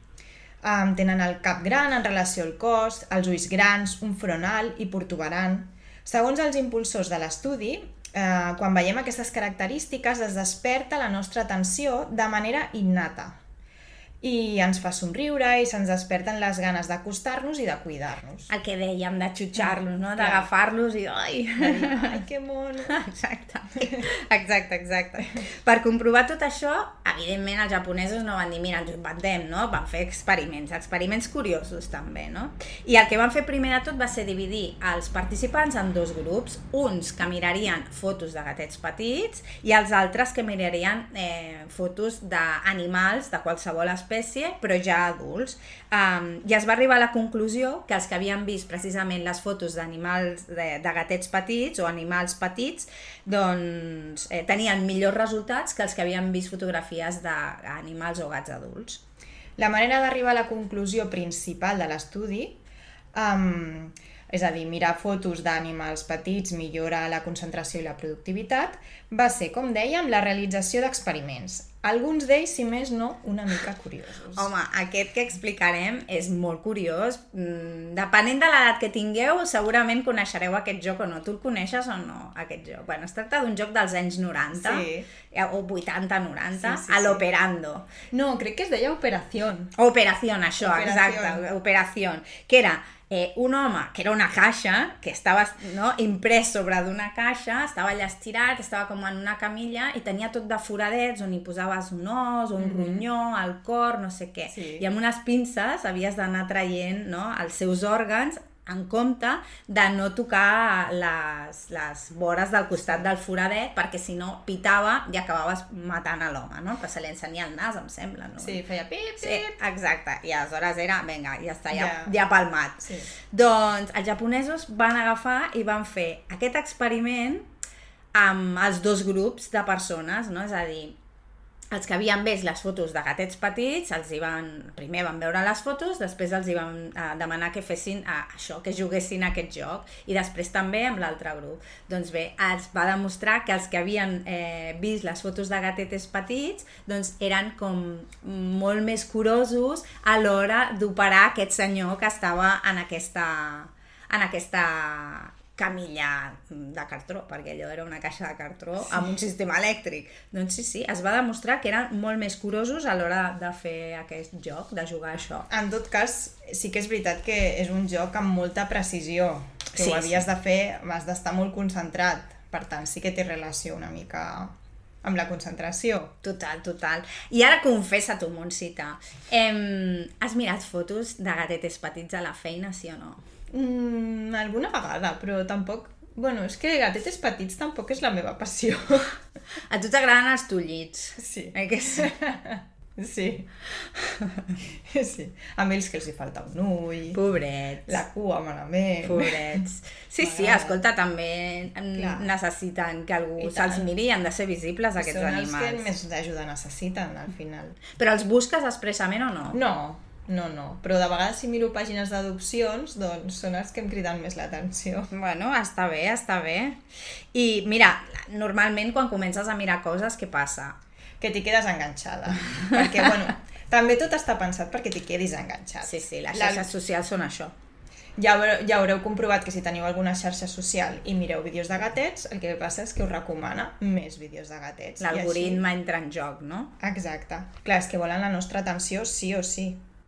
Um, tenen el cap gran en relació al cos, els ulls grans, un front alt i protuberant. Segons els impulsors de l'estudi, eh, quan veiem aquestes característiques es desperta la nostra atenció de manera innata i ens fa somriure i se'ns desperten les ganes d'acostar-nos i de cuidar-nos. El que dèiem, de xutxar-los, no? D'agafar-los i... Ai, Ai, que mono! Exacte, exacte, exacte. Per comprovar tot això, evidentment els japonesos no van dir, mira, ens ho inventem, no? Van fer experiments, experiments curiosos també, no? I el que van fer primer de tot va ser dividir els participants en dos grups, uns que mirarien fotos de gatets petits i els altres que mirarien eh, fotos d'animals de qualsevol espècie, però ja adults. Um, I es va arribar a la conclusió que els que havien vist precisament les fotos d'animals, de, de gatets petits o animals petits, doncs eh, tenien millors resultats que els que havien vist fotografies d'animals o gats adults. La manera d'arribar a la conclusió principal de l'estudi, um, és a dir, mirar fotos d'animals petits millora la concentració i la productivitat, va ser, com dèiem, la realització d'experiments. Alguns d'ells, si més no, una mica curiosos. Home, aquest que explicarem és molt curiós. Mm, Depenent de l'edat que tingueu, segurament coneixereu aquest joc o no. Tu el coneixes o no, aquest joc? Bueno, es tracta d'un joc dels anys 90, Sí. eh, o 80-90, Sí, sí, a sí. l'Operando. No, crec que es deia Operación. Operación, això, Operación. exacte, Operación, que era eh, un home que era una caixa, que estava no, imprès sobre d'una caixa, estava allà estirat, estava com en una camilla i tenia tot de foradets on hi posaves un os, un ronyó, el cor, no sé què. Sí. I amb unes pinces havies d'anar traient no, els seus òrgans en compte de no tocar les, les vores del costat del foradet perquè si no pitava i acabaves matant a l'home, no? Que se li ensenia el nas, em sembla, no? Sí, feia pip, Sí, pip. exacte. I aleshores era, vinga, ja està, ja, Ja. ja palmat. Sí. Doncs els japonesos van agafar i van fer aquest experiment amb els dos grups de persones, no? És a dir, els que havien vist les fotos de gatets petits, els hi van, primer van veure les fotos, després els hi van eh, demanar que fessin eh, això, que juguessin a aquest joc, i després també amb l'altre grup. Doncs bé, es va demostrar que els que havien eh, vist les fotos de gatetes petits doncs eren com molt més curosos a l'hora d'operar aquest senyor que estava en aquesta, en aquesta camilla de cartró, perquè allò era una caixa de cartró sí. amb un sistema elèctric. Doncs sí, sí, es va demostrar que eren molt més curosos a l'hora de fer aquest joc, de jugar a això. En tot cas, sí que és veritat que és un joc amb molta precisió, que Sí, ho havies sí. de fer, has d'estar molt concentrat, per tant sí que té relació una mica amb la concentració. Total, total. I ara confessa tu, Montsita, em, has mirat fotos de gatetes petits a la feina, sí o no? Mm, alguna vegada, però tampoc... Bueno, és que gatetes petits tampoc és la meva passió. A tu t'agraden els tullits. Sí. Eh, que sí? Sí. sí. A ells que els hi falta un ull, Pobrets. la cua malament. Pobrets. Sí, sí, escolta, també Clar. necessiten que algú se'ls miri i han de ser visibles, aquests Són animals. els que més d'ajuda necessiten, al final. Però els busques expressament o no? No, no, no. Però de vegades si miro pàgines d'adopcions, doncs són els que em criden més l'atenció. Bueno, està bé, està bé. I mira, normalment quan comences a mirar coses, què passa? Que t'hi quedes enganxada. perquè, bueno, també tot està pensat perquè t'hi quedis enganxat. Sí, sí, les La- xarxes socials són això. Ja, ja haureu comprovat que si teniu alguna xarxa social i mireu vídeos de gatets, el que passa és que us recomana més vídeos de gatets. L'algoritme entra en joc, no? Així... Exacte. Clar, és que volen la nostra atenció sí o sí.